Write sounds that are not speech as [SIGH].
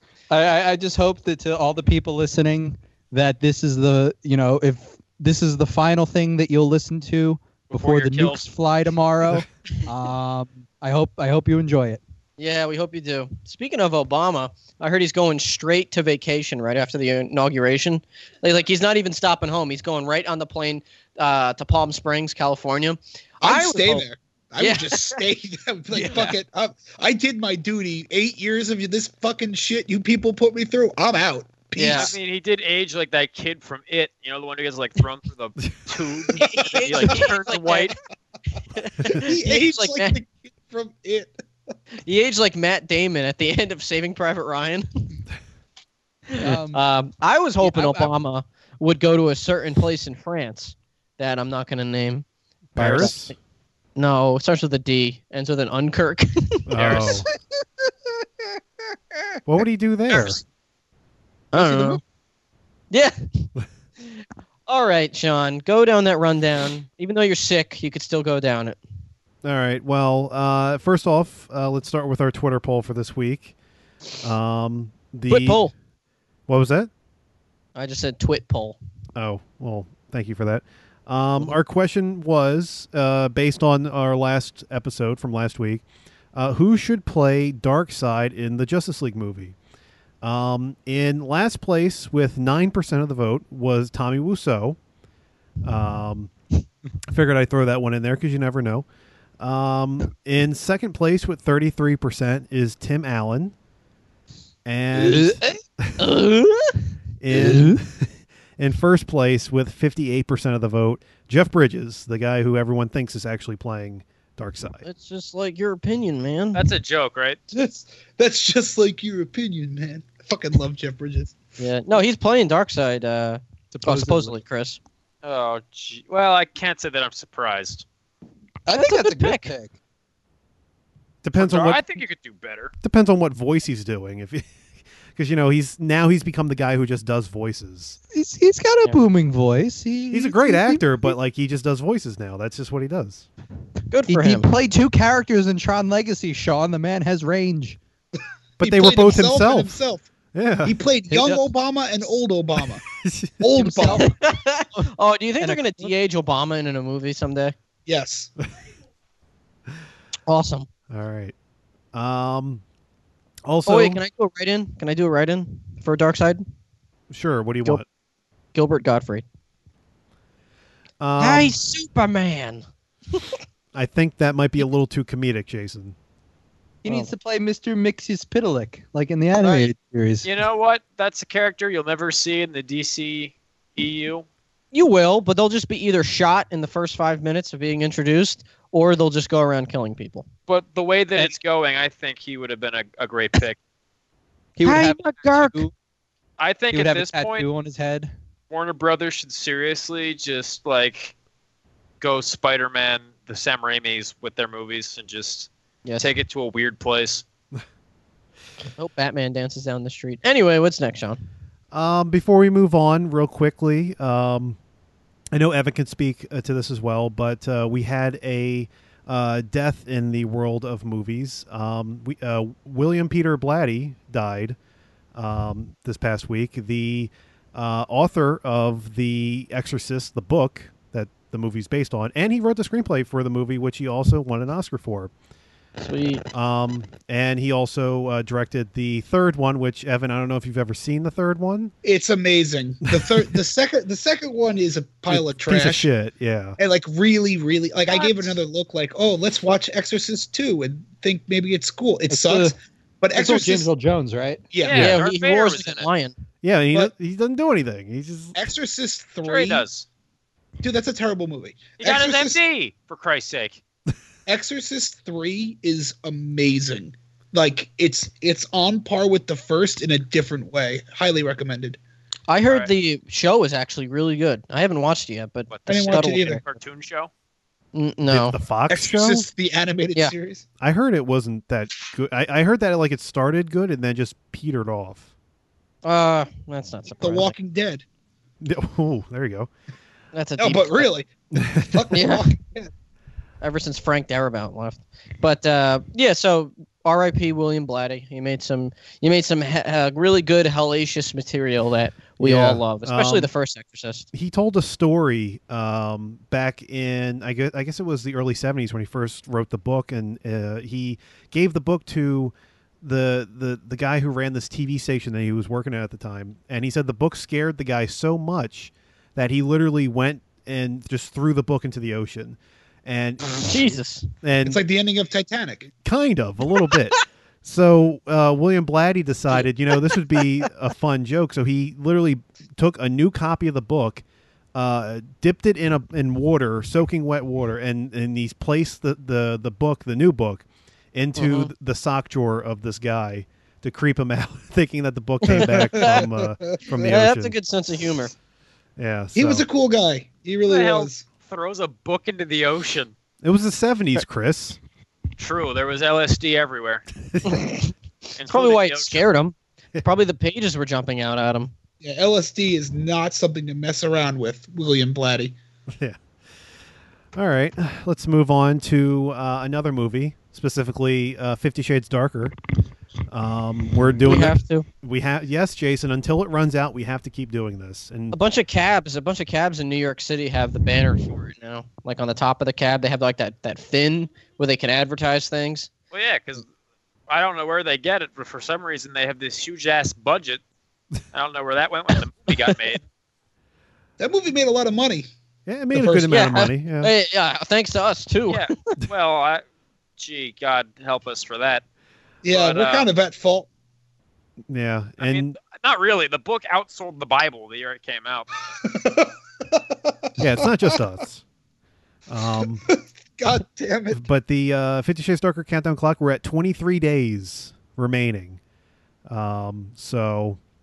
I, I, I just hope that to all the people listening that this is the you know if this is the final thing that you'll listen to Before before, you're the killed. nukes fly tomorrow. um, I hope I hope you enjoy it. Yeah, we hope you do. Speaking of Obama, I heard he's going straight to vacation right after the inauguration. Like, like, he's not even stopping home. He's going right on the plane uh, to Palm Springs, [LAUGHS] California. [LAUGHS] I'd would stay hope- there. I Yeah. would just stay. [LAUGHS] there. I'd be like, Yeah. fuck it. i I did my duty. Eight years of this fucking shit you people put me through. I'm out. Peace. Yeah. I mean, he did age like that kid from It. You know, the one who gets like thrown through the tube. He like turns like white. [LAUGHS] He He aged aged like, like that. the kid from it. He aged like Matt Damon at the [LAUGHS] end of Saving Private Ryan. [LAUGHS] Um, Um, I was hoping I- I- Obama would go to a certain place in France that I'm not going to name. Paris. No, it starts with a D, ends with an Unkirk. Oh. What would he do there? I don't know. Yeah. [LAUGHS] All right, Sean, go down that rundown. Even though you're sick, you could still go down it. All right. Well, uh, first off, uh, let's start with our Twitter poll for this week. Um, the Twit poll. What was that? I just said twit [LAUGHS] poll. Oh, well, thank you for that. Um, our question was uh, based on our last episode from last week uh, Who should play Darkseid in the Justice League movie? Um, in last place with 9% of the vote was Tommy Wiseau. Um, I figured I'd throw that one in there because you never know. Um, in second place with 33% is Tim Allen. And in [LAUGHS] in first place with 58% of the vote jeff bridges the guy who everyone thinks is actually playing dark side it's just like your opinion, man. That's a joke, right? That's that's just like your opinion, man. fucking love Jeff Bridges. Yeah. No, he's playing Darkseid. Uh, supposedly. Supposedly. supposedly, Chris. Oh, gee. well, I can't say that I'm surprised. I That's think a that's a good good pick. pick. Depends on I what think you could do better. depends on what voice he's doing. [LAUGHS] If because you know he's now he's become the guy who just does voices. He's, he's got a Yeah. booming voice. He, He's a great he- he- actor, but like he just does voices now. That's just what he does. Good He, for he him. played two characters in Tron Legacy, Sean. The man has range. But He they were played both himself and himself. himself. Yeah. [LAUGHS] He played He young does. Obama and old Obama. Old Himself. Obama. oh, do you And think they're a- going to de-age Obama in a movie someday? Yes. Awesome. All right. Um. Also, oh wait, can I do a write-in? Can I do a write-in for Darkseid? sure. What do you Go- want? Gilbert Gottfried. Um, hey, Superman. I think that might be a little too comedic, Jason. He Oh. needs to play Mr. Mixius Pitalik, like in the animated series. You know what? That's a character you'll never see in the E DC EU. You will, but they'll just be either shot in the first five minutes of being introduced, or they'll just go around killing people. But the way that it's going, I think he would have been a, [COUGHS] a great pick. He would Hey, have a McGurk. tattoo. I He think would at have a this tattoo point, on his head. Warner Brothers should seriously just like go Spider-Man, the Sam Raimi's with their movies, and just Yes. take it to a weird place. Hope Oh, Batman dances down the street. Anyway, what's next, Sean? Um, before we move on, real quickly, um, I know Evan can speak uh, to this as well, but uh, we had a uh, death in the world of movies. Um, we, uh, William Peter Blatty died um, this past week. The uh, author of The Exorcist, the book that the movie's based on, and he wrote the screenplay for the movie, which he also won an Oscar for. Sweet. Um, and he also uh, directed the third one, which Evan, I don't know if you've ever seen the third one. It's amazing. The third the second the second one is a pile of trash. Piece of shit. Yeah. And like really, really like I gave What? another look like, oh, let's watch Exorcist 2 and think maybe it's cool. It It's, sucks. uh, but That's what Exorcist James Earl Jones, right? yeah, Yeah, Yeah, Darth he, he Vader roars was like in a it. lion. Yeah. He, But- he doesn't do anything. He just Exorcist 3. Sure he does. Dude, that's a terrible movie. He got Exorcist- his MD for Christ's sake. Exorcist 3 is amazing. Like it's it's on par with the first in a different way. Highly recommended. I heard Alright. the show is actually really good. I haven't watched it yet, but What I didn't the watch it Scuttle either. cartoon show? n- no. the, the Fox show. Exorcist the animated Yeah. series. I heard it wasn't that good. I, I heard that like it started good and then just petered off. [LAUGHS] Uh, that's not The surprising. Walking Dead. Oh, there you go. That's a No, deep but cut. really. Fuck [LAUGHS] The Yeah. Walking Dead. ever since Frank Darabont left. But uh, yeah, so R.I.P. William Blatty. He made some. You made some he- uh, really good hellacious material that we Yeah, all love, especially um, the first Exorcist. He told a story um, back in I guess I guess it was the early '70s when he first wrote the book, and uh, he gave the book to the the the guy who ran this TV station that he was working at at the time, and he said the book scared the guy so much that he literally went and just threw the book into the ocean, and Jesus. and It's like the ending of Titanic. kind of a little [LAUGHS] bit so uh, william blatty decided you know this would be a fun joke so he literally took a new copy of the book uh, dipped it in a in water soaking wet water and and he's placed the the, the book the new book Mm-hmm. into Mhm. the sock drawer of this guy to creep him [LAUGHS] out thinking that the book came [LAUGHS] back from uh, from the Yeah, ocean that's a good sense of humor. yeah He was so- a cool guy. He really The hell? was. Throws a book into the ocean. it was the 70s chris True, there was [LAUGHS] LSD everywhere. That's probably why it Including scared him. Probably the pages were jumping out at him. Yeah, LSD is not something to mess around with, William Blatty. all right let's move on to uh, another movie specifically uh, 50 shades darker um, we're We doing the- have to. We have yes, Jason. Until it runs out, we have to keep doing this. And A bunch of cabs, a bunch of cabs in New York City have the banner for it now. Like on the top of the cab, they have like that that fin where they can advertise things. Well, yeah, because I don't know where they get it, but for some reason they have this huge ass budget. I don't know where that went when the movie got made. That movie made a lot of money. yeah, it made a the good first- amount Yeah. of money. [LAUGHS] Yeah. Hey, yeah, thanks to us too. Yeah. Well, I, gee, God help us for that. Yeah, But, we're uh, kind of at fault. yeah. I And mean, not really. The book outsold the Bible the year it came out. yeah, it's not just us. Um, God damn it. but the uh, Fifty Shades Darker countdown clock. We're at twenty three days remaining. Um, so